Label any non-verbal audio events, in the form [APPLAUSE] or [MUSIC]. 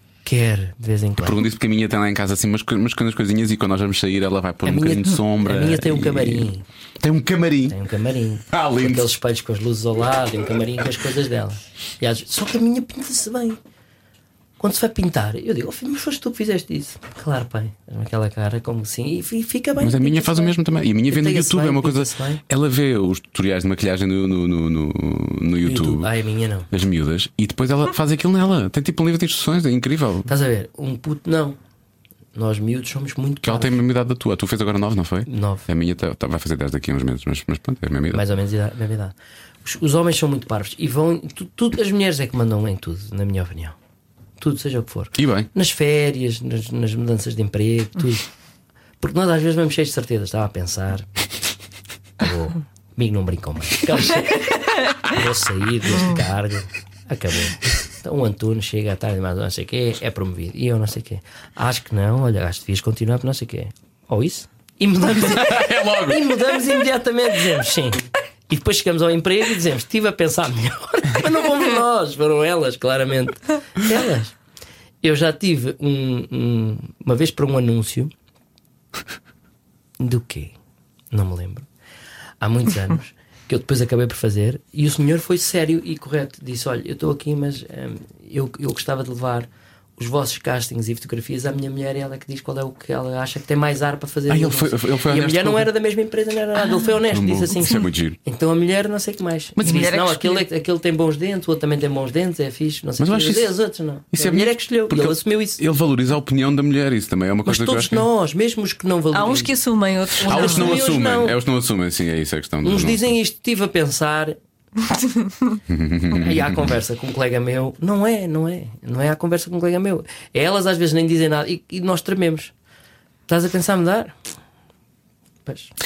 de vez em quando. Pergunto isso porque a minha tem lá em casa assim umas, co- umas pequenas coisinhas e quando nós vamos sair ela vai pôr A um minha- bocadinho de sombra. a minha tem um e- camarim. Tem um camarim. Tem um camarim. Ah, lindo. Com aqueles espelhos com as luzes ao lado, tem um camarim com as coisas dela. E às vezes, só que a minha pinta-se bem. Quando se vai pintar, eu digo, oh, filho, mas foste tu que fizeste isso. Claro, pai. Faz-me Aquela cara, como assim, e fi- fica bem. Mas a minha faz o mesmo também. E a minha vê no Pinta-se YouTube. bem, é uma coisa. pinta-se bem. Ela vê os tutoriais de maquilhagem no, no, no, no- no YouTube. Ai, Ah, a minha não. As miúdas. E depois ela faz aquilo nela. Tem tipo um livro de instruções. É incrível. Estás a ver? Um puto não. Nós miúdos somos muito Que ela tem a mesma idade da tua. Tu fez agora 9, não foi? Nove. A minha tá- tá- vai fazer 10 daqui a uns meses, mas, mas pronto, é a mesma idade. Mais ou menos a mesma idade. Os, os homens são muito parvos e vão. Tu, tu- as mulheres é que mandam em tudo, na minha opinião. Tudo, seja o que for. E bem. Nas férias, nas, nas mudanças de emprego, tudo. Porque nós às vezes vamos cheios de certeza. Estava a pensar. Acabou. Comigo não brincam mais. Acabou. Vou sair deste cargo. Acabou. Então o Antunes chega à tarde, mas não sei o quê, é promovido. E eu não sei o quê. Acho que não, olha, acho que devias continuar por não sei o quê. Ou isso. E mudamos. E mudamos imediatamente, dizemos sim. E depois chegamos ao emprego e dizemos: estive a pensar melhor. [LAUGHS] Mas não fomos nós, foram elas, claramente. Elas. Eu já tive um- um- uma vez para um anúncio. Do quê? Não me lembro. [LAUGHS] Há muitos anos. Que eu depois acabei por fazer. E o senhor foi sério e correto. Disse: Olha, eu estou aqui, mas hum, eu, eu gostava de levar. Os vossos castings e fotografias à minha mulher, e ela que diz qual é o que ela acha que tem mais ar para fazer. Ah, no ele anúncio." foi- ele foi e a honesto mulher não com- era da mesma empresa, não era nada. Ele foi honesto, disse assim: Isso é muito giro. Então a mulher, não sei o que mais. Mas E a mulher disse, é que não, aquele, escolheu. aquele tem bons dentes, o outro também tem bons dentes, é fixe, não sei Mas o eu que. acho isso- Os outros não. isso é a mulher bonito, é que escolheu, porque ele ele- assumiu isso. Ele valoriza a opinião da mulher, isso também é uma Mas coisa que eu todos acho que. nós, mesmo os que não Há valorizam. uns que assumem, outros Há os que não Os meus assumem, não. é os que não assumem, sim, é isso a questão. do- Uns não- dizem isto, estive a pensar. e há conversa com um colega meu, não é, não é, não é a conversa com um colega meu. Elas às vezes nem dizem nada e, e nós trememos. Estás a pensar em mudar? Pois.